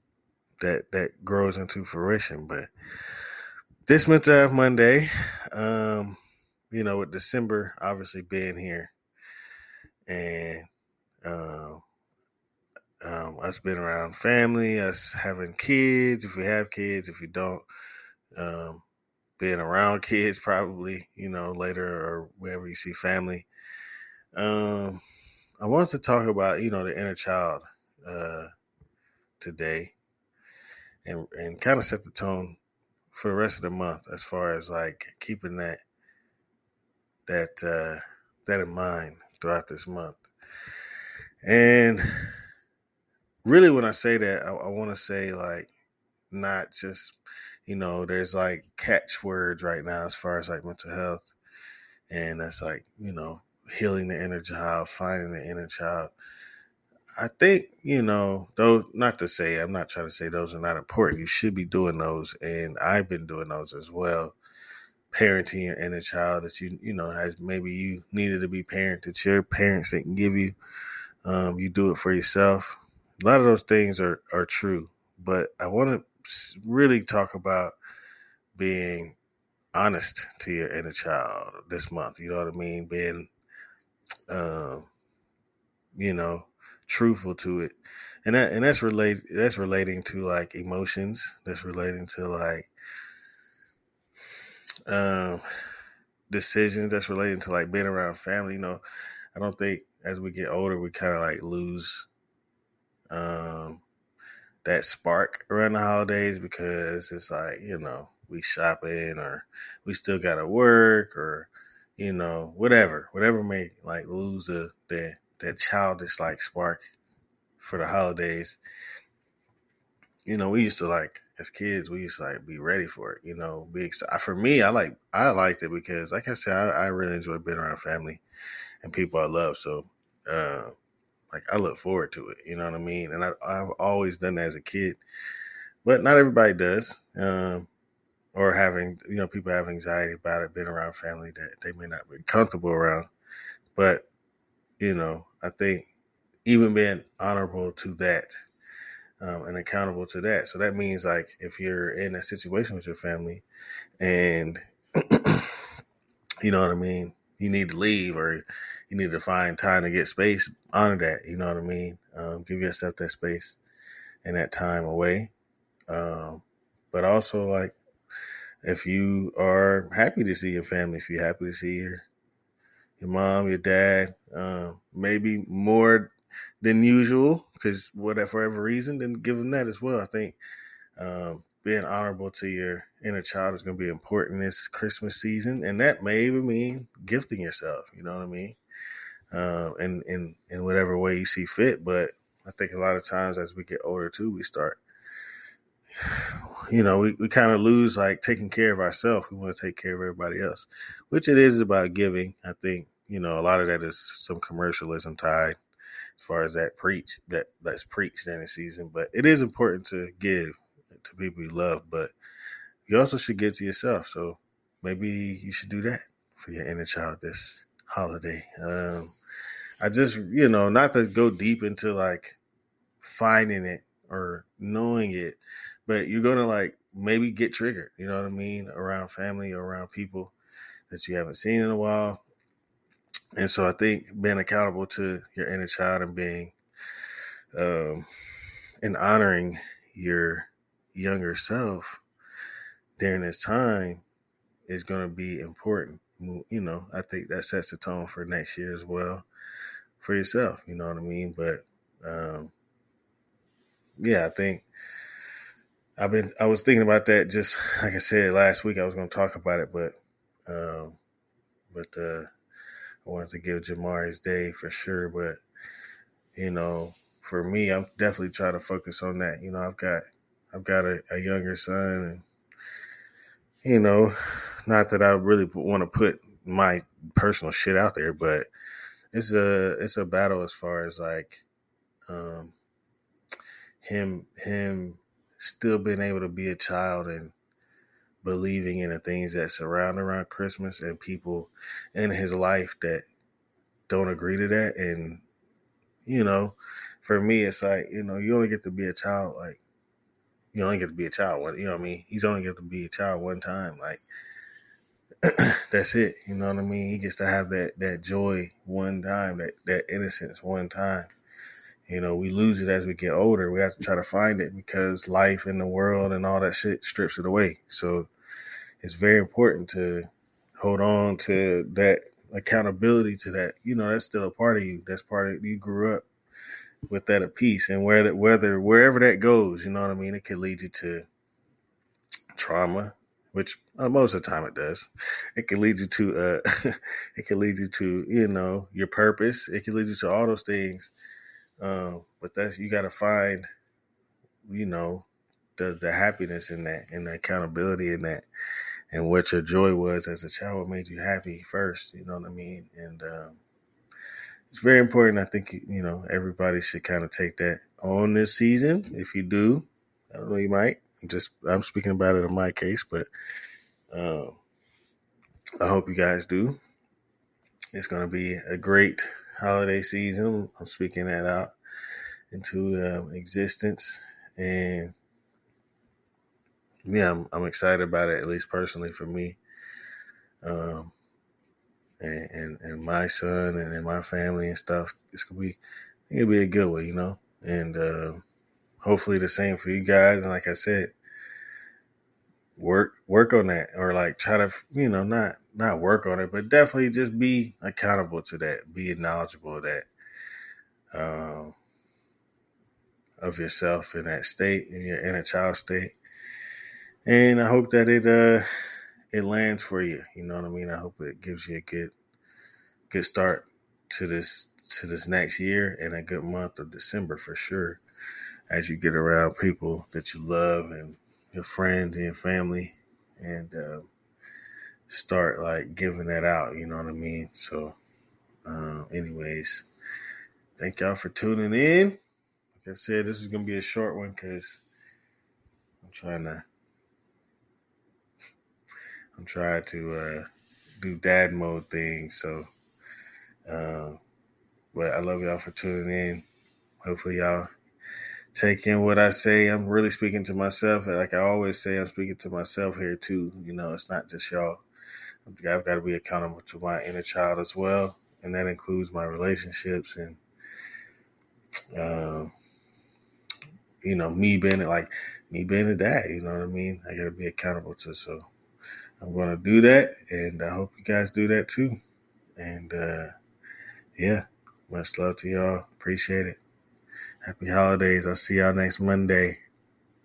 that that grows into fruition. But this mental health monday um you know with december obviously being here and um um, us being around family, us having kids, if we have kids, if we don't, um, being around kids probably, you know, later or wherever you see family. Um, I wanted to talk about, you know, the inner child uh, today and, and kind of set the tone for the rest of the month as far as like keeping that that uh, that in mind throughout this month. And really when I say that, I, I want to say like not just you know, there's like catchwords right now as far as like mental health, and that's like you know healing the inner child, finding the inner child. I think you know though. Not to say I'm not trying to say those are not important. You should be doing those, and I've been doing those as well. Parenting your inner child that you you know has maybe you needed to be parented. That your parents didn't give you. Um, you do it for yourself a lot of those things are are true, but I want to really talk about being honest to your inner child this month. You know what I mean? Being, uh, you know, truthful to it, and that and that's relate that's relating to like emotions. That's relating to like um, decisions. That's relating to like being around family. You know, I don't think as we get older we kind of like lose um, that spark around the holidays because it's like you know we shopping or we still gotta work or you know whatever whatever may like lose the the that childish like spark for the holidays. You know we used to like as kids we used to like be ready for it you know be excited for me i like i liked it because like i said i, I really enjoy being around family and people i love so uh like I look forward to it. You know what I mean? And I, have always done that as a kid, but not everybody does. Um, or having you know people have anxiety about it being around family that they may not be comfortable around but you know i think even being honorable to that um, and accountable to that so that means like if you're in a situation with your family and you know what i mean you need to leave or you need to find time to get space honor that you know what i mean um, give yourself that space and that time away um, but also like if you are happy to see your family, if you're happy to see your your mom, your dad, um, maybe more than usual, because whatever for reason, then give them that as well. I think um, being honorable to your inner child is going to be important this Christmas season, and that may even mean gifting yourself. You know what I mean? Uh, in in in whatever way you see fit. But I think a lot of times as we get older too, we start you know, we, we kind of lose like taking care of ourselves. We want to take care of everybody else, which it is about giving. I think, you know, a lot of that is some commercialism tied as far as that preach that that's preached in the season. But it is important to give to people you love, but you also should give to yourself. So maybe you should do that for your inner child this holiday. Um, I just, you know, not to go deep into like finding it or knowing it, but you're gonna like maybe get triggered. You know what I mean? Around family around people that you haven't seen in a while. And so I think being accountable to your inner child and being um, and honoring your younger self during this time is going to be important. You know, I think that sets the tone for next year as well for yourself. You know what I mean? But um, yeah, I think I've been I was thinking about that just like I said last week. I was going to talk about it, but um, but uh, I wanted to give Jamar his day for sure. But you know, for me, I'm definitely trying to focus on that. You know, I've got I've got a, a younger son, and you know, not that I really want to put my personal shit out there, but it's a it's a battle as far as like um, him him still being able to be a child and believing in the things that surround around Christmas and people in his life that don't agree to that. And, you know, for me, it's like, you know, you only get to be a child, like, you only get to be a child one, you know what I mean? He's only get to be a child one time. Like, that's it. You know what I mean? He gets to have that, that joy one time, that, that innocence one time. You know, we lose it as we get older. We have to try to find it because life in the world and all that shit strips it away. So it's very important to hold on to that accountability to that. You know, that's still a part of you. That's part of you grew up with that a piece and where that whether wherever that goes, you know what I mean? It could lead you to trauma, which uh, most of the time it does. It can lead you to uh it can lead you to, you know, your purpose. It can lead you to all those things um, but that's you got to find, you know, the the happiness in that, and the accountability in that, and what your joy was as a child, what made you happy first. You know what I mean? And um, it's very important. I think you know everybody should kind of take that on this season. If you do, I don't know, you might. I'm just I'm speaking about it in my case, but um, I hope you guys do. It's going to be a great holiday season. I'm speaking that out into um, existence, and yeah, I'm, I'm, excited about it. At least personally for me, um, and, and, and my son and, and, my family and stuff. It's gonna be it'll be a good one, you know, and uh, hopefully the same for you guys. And like I said, work work on that or like try to you know not not work on it but definitely just be accountable to that be knowledgeable of that um, of yourself in that state in your inner child state and i hope that it uh it lands for you you know what i mean i hope it gives you a good good start to this to this next year and a good month of december for sure as you get around people that you love and your friends and your family and uh, start like giving that out. You know what I mean? So, uh, anyways, thank y'all for tuning in. Like I said, this is gonna be a short one because I'm trying to I'm trying to uh, do dad mode things. So, uh, but I love y'all for tuning in. Hopefully, y'all take in what I say. I'm really speaking to myself. Like I always say, I'm speaking to myself here too. You know, it's not just y'all. I've got to be accountable to my inner child as well, and that includes my relationships and, uh, you know, me being like me being a dad. You know what I mean? I got to be accountable to. So I'm going to do that, and I hope you guys do that too. And uh, yeah, much love to y'all. Appreciate it. Happy holidays. I'll see y'all next Monday.